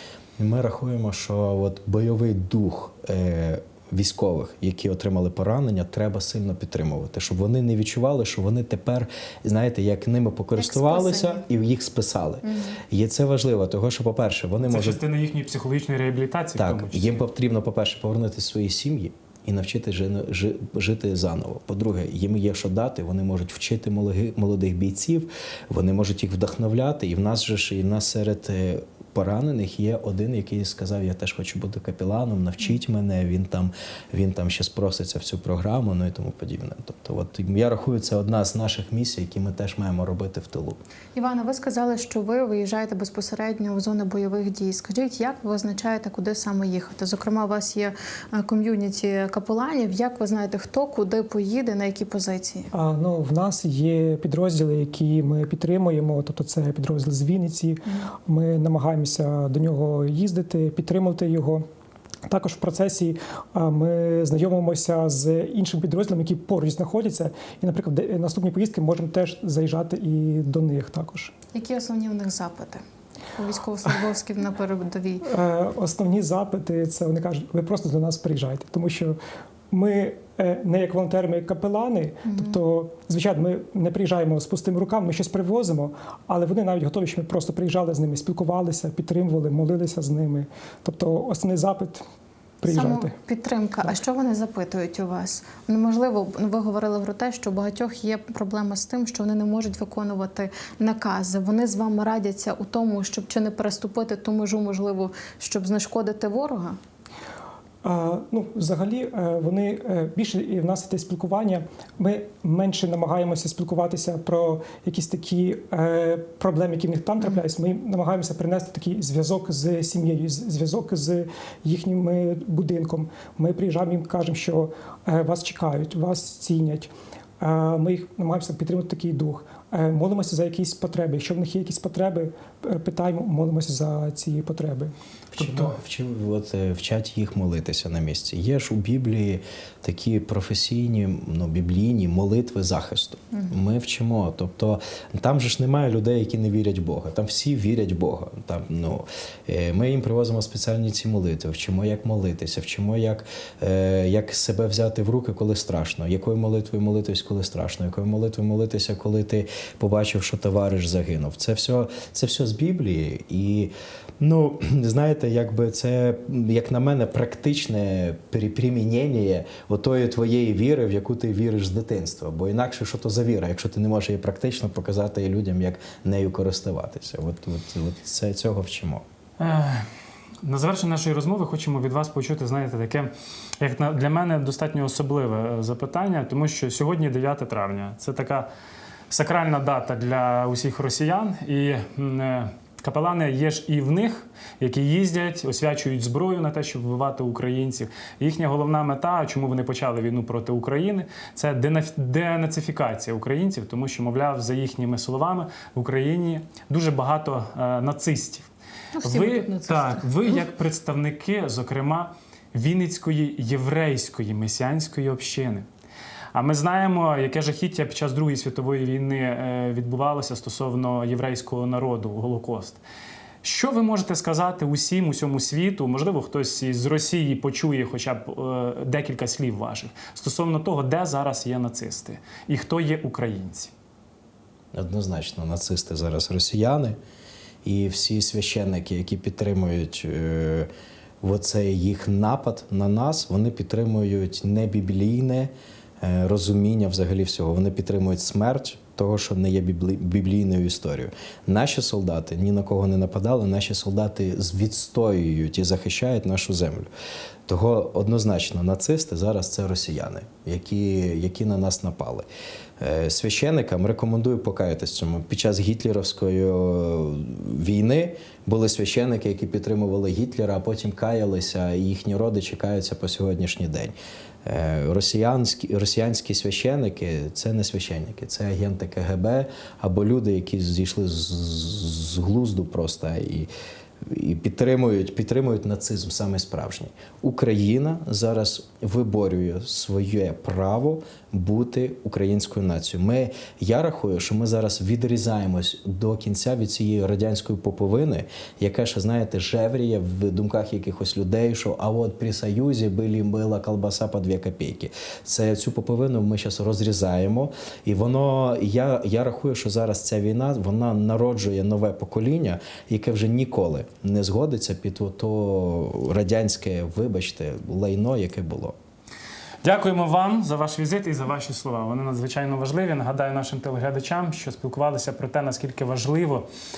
І ми рахуємо, що от бойовий дух. Е, Військових, які отримали поранення, треба сильно підтримувати, щоб вони не відчували, що вони тепер, знаєте, як ними покористувалися спасені. і їх списали. І це важливо, тому що, по-перше, вони Це можуть частина їхньої психологічної реабілітації. в тому числі. їм потрібно, по-перше, повернути свої сім'ї, і навчити жи- жи- жити заново. По-друге, їм є що дати. Вони можуть вчити молодих бійців, вони можуть їх вдохновляти. І в нас же ж і в нас серед е, поранених є один, який сказав: Я теж хочу бути капеланом, навчіть мене. Він там він там ще спроситься в цю програму, ну і тому подібне. Тобто, от я рахую, це одна з наших місій, які ми теж маємо робити в тилу. Івана, ви сказали, що ви виїжджаєте безпосередньо в зони бойових дій. Скажіть, як ви визначаєте, куди саме їхати? Зокрема, у вас є е, ком'юніті капеланів. Як ви знаєте, хто куди поїде, на які позиції? А ну в нас є підрозділи, які ми підтримуємо. Тобто, це підрозділ з Вінниці. Ми намагаємося до нього їздити, підтримувати його. Також в процесі ми знайомимося з іншими підрозділами, які поруч знаходяться. І, наприклад, наступні поїздки можемо теж заїжджати і до них також. Які основні у них запити? У військовослужбовців на передовій? Е, Основні запити це вони кажуть, ви просто до нас приїжджайте, тому що ми не як волонтери, ми як капелани. Тобто, звичайно, ми не приїжджаємо з пустими руками, ми щось привозимо, але вони навіть готові, щоб ми просто приїжджали з ними, спілкувалися, підтримували, молилися з ними. Тобто, основний запит. Саме підтримка. А що вони запитують у вас? Ну, можливо, ви говорили про те, що у багатьох є проблема з тим, що вони не можуть виконувати накази. Вони з вами радяться у тому, щоб чи не переступити ту межу, можливо, щоб знешкодити ворога. Ну, взагалі, е, вони е, більше і в нас іде спілкування. Ми менше намагаємося спілкуватися про якісь такі е, проблеми, які в них там трапляються. Ми намагаємося принести такий зв'язок з сім'єю, зв'язок з їхнім будинком. Ми приїжджаємо їм кажемо, що вас чекають, вас цінять. Ми їх намагаємося підтримати такий дух. Молимося за якісь потреби. Якщо в них є якісь потреби, питаємо, молимося за ці потреби. Вчимо, вчимо, от, е, вчать їх молитися на місці. Є ж у Біблії такі професійні, ну, біблійні молитви захисту. Ми вчимо. Тобто там же ж немає людей, які не вірять в Бога. Там всі вірять в Бога. Там, ну, е, ми їм привозимо спеціальні ці молитви, вчимо, як молитися, вчимо, як, е, як себе взяти в руки, коли страшно, якою молитвою молитись, коли страшно, якою молитвою молитися, коли ти побачив, що товариш загинув. Це все, це все з Біблії. І ну, знаєте, якби це, як на мене, практичне перепримінення отої твоєї віри, в яку ти віриш з дитинства. Бо інакше, що то за віра, якщо ти не можеш її практично показати людям, як нею користуватися. От, от, от це цього вчимо. Е, На завершення нашої розмови хочемо від вас почути, знаєте, таке, як для мене достатньо особливе е, запитання, тому що сьогодні 9 травня. Це така сакральна дата для усіх росіян. І е, капелани є ж і в них, які їздять, освячують зброю на те, щоб вбивати українців. Їхня головна мета, чому вони почали війну проти України, це денацифікація українців, тому що, мовляв, за їхніми словами, в Україні дуже багато е, нацистів. Ну, всі ви, нацисти. так, ви як представники, зокрема, Вінницької єврейської месіанської общини. А ми знаємо, яке жахіття під час Другої світової війни е, відбувалося стосовно єврейського народу, Голокост. Що ви можете сказати усім, усьому світу? Можливо, хтось із Росії почує хоча б е, декілька слів ваших стосовно того, де зараз є нацисти і хто є українці. Однозначно, нацисти зараз росіяни, і всі священники, які підтримують е, оцей їх напад на нас, вони підтримують не біблійне е, розуміння взагалі всього. Вони підтримують смерть того, що не є біблі- біблійною історією. Наші солдати ні на кого не нападали, наші солдати відстоюють і захищають нашу землю. Того однозначно нацисти зараз це росіяни, які, які на нас напали. Е, Священикам рекомендую покаятися цьому. Під час гітлерівської е, війни були священики, які підтримували Гітлера, а потім каялися, і їхні родичі каються по сьогоднішній день. Е, Росіянські, росіянські священики це не священники, це агенти КГБ або люди, які зійшли з, з- з глузду просто і, і підтримують, підтримують нацизм саме справжній. Україна зараз виборює своє право бути українською нацією. Ми, я рахую, що ми зараз відрізаємось до кінця від цієї радянської поповини, яка ще, знаєте, жевріє в думках якихось людей, що а от при Союзі були, була колбаса по 2 копійки. Це цю поповину ми зараз розрізаємо, і воно я, я рахую, що зараз ця війна вона народжує нове покоління, яке вже ніколи не згодиться під то радянське, вибачте, лайно, яке було. Дякуємо вам за ваш візит і за ваші слова. Вони надзвичайно важливі. Нагадаю нашим телеглядачам, що спілкувалися про те, наскільки важливо